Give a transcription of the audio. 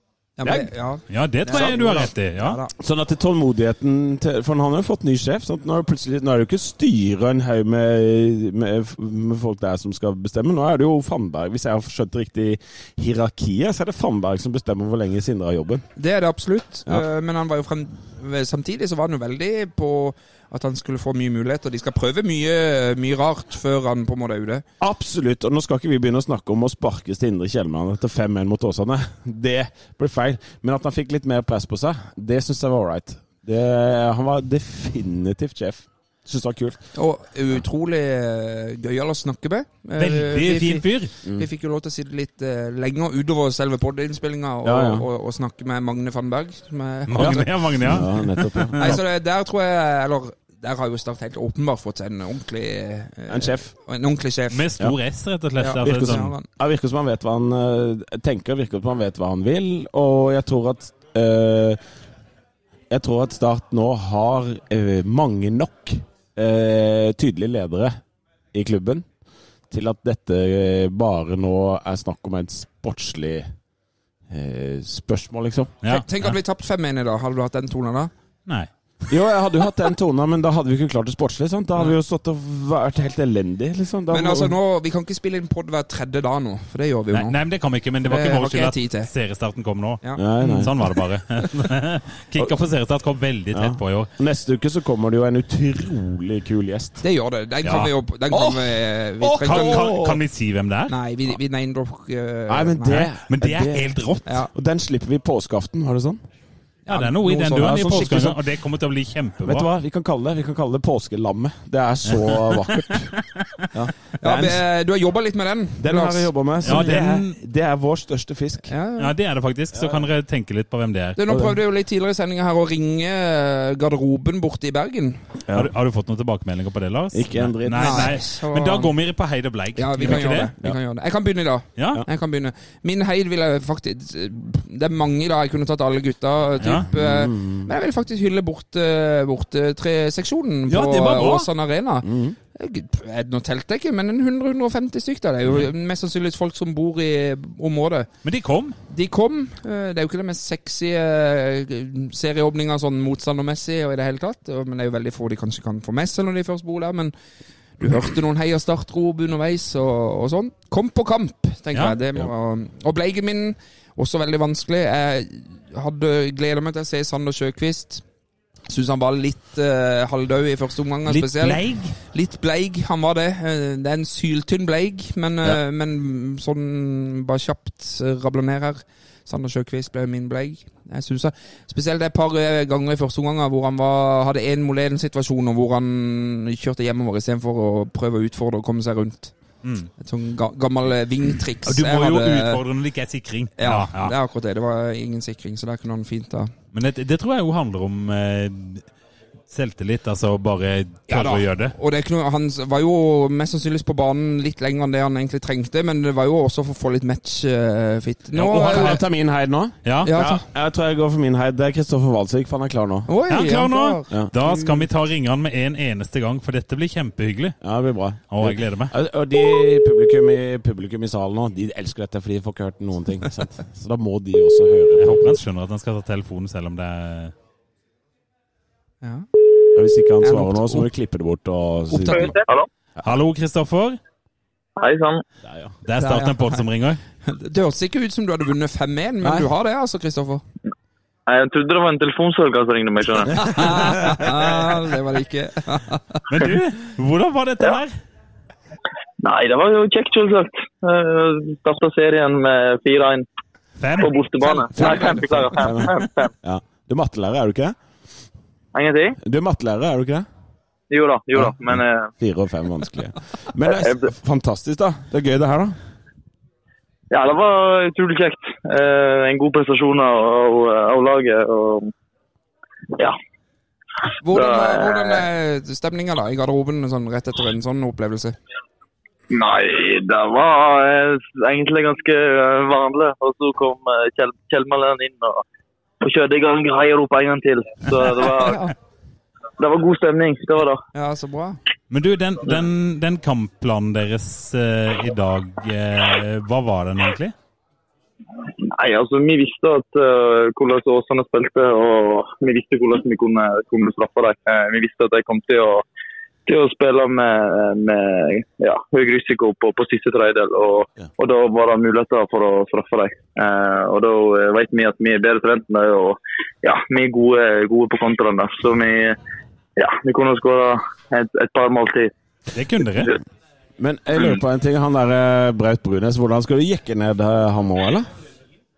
Ja, men, det- ja. Ja, det tror jeg du har rett i. Ja. Sånn at det tålmodigheten til, For han har jo fått ny sjef. Sant? Nå, er det plutselig, nå er det jo ikke styret en haug med, med, med folk der som skal bestemme. Nå er det jo Fannberg. Hvis jeg har skjønt riktig hierarkiet, så er det Fannberg som bestemmer hvor lenge Sindre har jobben. Det er det absolutt. Ja. Eh, Men han var jo frem... eh, samtidig så var han jo veldig på at han skulle få mye muligheter. De skal prøve mye, mye rart før han på en måte er ute. Absolutt. Og nå skal ikke vi begynne å snakke om å sparke Sindre Kjellmann etter 5-1 mot Åsane. Det ble feil. Men at han fikk litt mer press på seg, det syns jeg var ålreit. Det, han var definitivt sjef. Syns det var kult. Og utrolig eh, gøyal å snakke med. Eh, Veldig vi fin fikk- fyr. Mm. Vi fikk jo lov til å sitte litt eh, lenger utover selve podinnspillinga og, Ja, ja. og, og, snakke med Magne Fannberg. Som er, Magne, ja, Magne, ja. Ja, nettopp. Ja. Nei, så det, der tror jeg Eller der har jo Start helt åpenbart fått seg en ordentlig eh, En sjef. En ordentlig sjef. Med stor S, rett og slett. Ja, altså, virker sånn. som- Ja, virker som han vet hva han eh, tenker, virker som han vet hva han vil, og jeg tror at eh, Jeg tror at Start nå har eh, mange nok eh, tydelige ledere i klubben til at dette eh, bare nå er snakk om et sportslig eh, spørsmål, liksom. Ja. Tenk- Tenk at vi tapte 5-1 i dag. Hadde du hatt den tonen da? Nei. Jo, jeg hadde jo hatt den tonen, men da hadde vi ikke klart det sportslig. sant? Da hadde vi jo stått og vært helt elendig, liksom. Da Men må- altså, nå, vi kan ikke spille inn pod hver tredje dag nå, for det gjør vi jo Nei, nå. nei, men det kan vi ikke. Men det var Det ikke har vår ikke jeg tid skyld til. at seriestarten kom nå. Ja. Nei, nei. Sånn var det bare. Kickoff og seriestart kom veldig tett på i år. Neste uke så kommer det jo en utrolig kul gjest. Det gjør det. Den Ja. kan vi jo Den kan vi, eh, vi Kan, trenger- kan, kan vi si hvem det er? Nei, vi, vi name-dropper ikke- Nei, men det, Men det er helt rått. Ja. Og den slipper vi påskeaften, var det sånn? Ja, det er noe i noe den sånn, duren ja, i sånn skikkelig påskegangen, sånn. og det kommer til å bli kjempebra. Vet du hva vi kan kalle det? Vi kan kalle det påskelammet. Det er så vakkert. Ja. Det Ja, er en- vi, du har jobba litt med den. den har Lars. vi jobba med. Så Ja, det, den- er, det er vår største fisk. Ja. Ja, det er det faktisk. Så kan dere tenke litt på hvem det er. Du, nå prøvde jeg jo litt tidligere i sendinga her å ringe eh, garderoben borte i Bergen. Ja. Har, du, har du fått noen tilbakemeldinger på det, Lars? Ikke en dritt. Nei, nei. Nei, så- Men da går vi på Heid og Bleik. Ja, vi Gjør kan ikke gjøre det. Vi Ja. kan gjøre det. Jeg kan begynne i dag. Ja? Jeg kan begynne. Min heid vil jeg faktisk Det er mange i dag. Jeg kunne tatt alle gutta. Typ. eh, Men jeg vil faktisk hylle borte, borte eh, treseksjonen Ja, på det var eh, bra. Mm. Åsane Arena. Jeg, jeg, nå telte jeg ikke, men en 100-150 stykk der. Det er jo Mm. mest sannsynligvis folk som bor i området. Men de kom. De kom. eh, Det er jo ikke det mest sexy eh, serieåpninga sånn motstandermessig og i det hele tatt. og- Men det er jo veldig få de kanskje kan få med seg når de først bor der. Men du hørte noen hei- og startrop underveis og, og sånn. Kom på kamp, tenker Ja. jeg. Det må, og bleiken min, også veldig vanskelig. Jeg hadde gleda meg til å se Sander Sjøkvist. Syns han var litt uh, halvdau i første omgang. Litt spesielt. bleig. Litt bleig, han var det. Eh, Det er en syltynn bleig, men, eh, men sånn bare kjapt eh, rabla ned her. Sander Sjøkvist ble min bleig. Jeg synes det. Spesielt det et par eh, ganger i første omgang hvor han var, hadde en Moleden-situasjon, og hvor han kjørte hjemover istedenfor å prøve å utfordre og komme seg rundt. Mm. Et sånn ga gammel eh, vingtriks. Og du må Jeg jo hadde- utfordre når det ikke er sikring. Ja, det er akkurat det. Det var ingen sikring, så der kunne han fint da Men det, det tror jeg jo handler om eh, selvtillit, altså bare Ja tørre da. å gjøre det. Og det er ikke noe, han var jo mest sannsynligvis på banen litt lenger enn det han egentlig trengte, men det var jo også for å få litt matchfit. Nå eh, Og er han det- tar min heid nå. Ja. Ja, Ja, ta- jeg tror jeg går for min heid. Det er Kristoffer Walsvik, for han er klar nå. Oi, Er han klar nå? han klar. Ja. Da skal vi ta ringeren med en eneste gang, for dette blir kjempehyggelig. Ja, det blir bra. Å, jeg gleder meg. Ja, Og de publikum i, publikum i salen nå, de elsker dette, for de får ikke hørt noen ting. Sant? Så da må de også høre Jeg på. håper han skjønner at han skal ta telefonen selv om det er Ja. Ja, Hvis ikke han Jeg svarer nå, lukter så må vi klippe det bort. Og si Opptak. Hallo? Hallo, Kristoffer. Hei sann. Der, Det ja. er Der, ja. starten av pod som ringer. Det hørtes ikke ut som du hadde vunnet 5-1, men Nei. du har det altså, Kristoffer. Nei, Jeg trodde det var en telefonsørger som ringte meg. skjønner jeg. Ja, det var det ikke. Men du, hvordan var dette her? Nei, det var jo kjekt, selvsagt. Eh, Starta serien med 4-1 Fem? på bortebane. Fem. Nei, fem, beklager. Fem, fem, fem. Ja. Du er mattelærer, er du ikke det? Ingenting? Du er mattelærer, er du ikke det? Jo da, jo da. Men eh, Fire og fem vanskelige. Men det er s- fantastisk, da. Det er gøy, det her, da. ja, det var utrolig kjekt. Eh, En god prestasjon av, av, av laget. Og ja. Hvordan, eh, Da- hvordan er stemninga da, i garderoben sånn, rett etter en sånn opplevelse? Nei, det var eh, egentlig ganske eh, vanlig. Og så kom eh, Kjell, Kjell Malin inn og, og kjørte i gang heiarop en gang til. Så det var, Ja, det var god stemning. Det var det. ja så bra. Men du, den, den, den kampplanen deres eh, i dag, eh, hva var den egentlig? Nei, altså vi visste at eh, hvordan Åsane spilte, og vi visste hvordan vi kunne, kunne straffe dem. Eh, vi visste at de kom til å, til å spille med, med ja, høy risiko på, på siste tredjedel, og, og da var det muligheter for å straffe dem. Eh, og da eh, vet vi at vi er bedre trent med det, og ja, vi er gode, gode på kontraene. Så vi, ja, vi kunne skåra et, et par mål til. Det kunne dere. Men jeg lurer på en ting. Han der eh, Braut Brunes, hvordan skal du jekke ned eh, han nå, eller?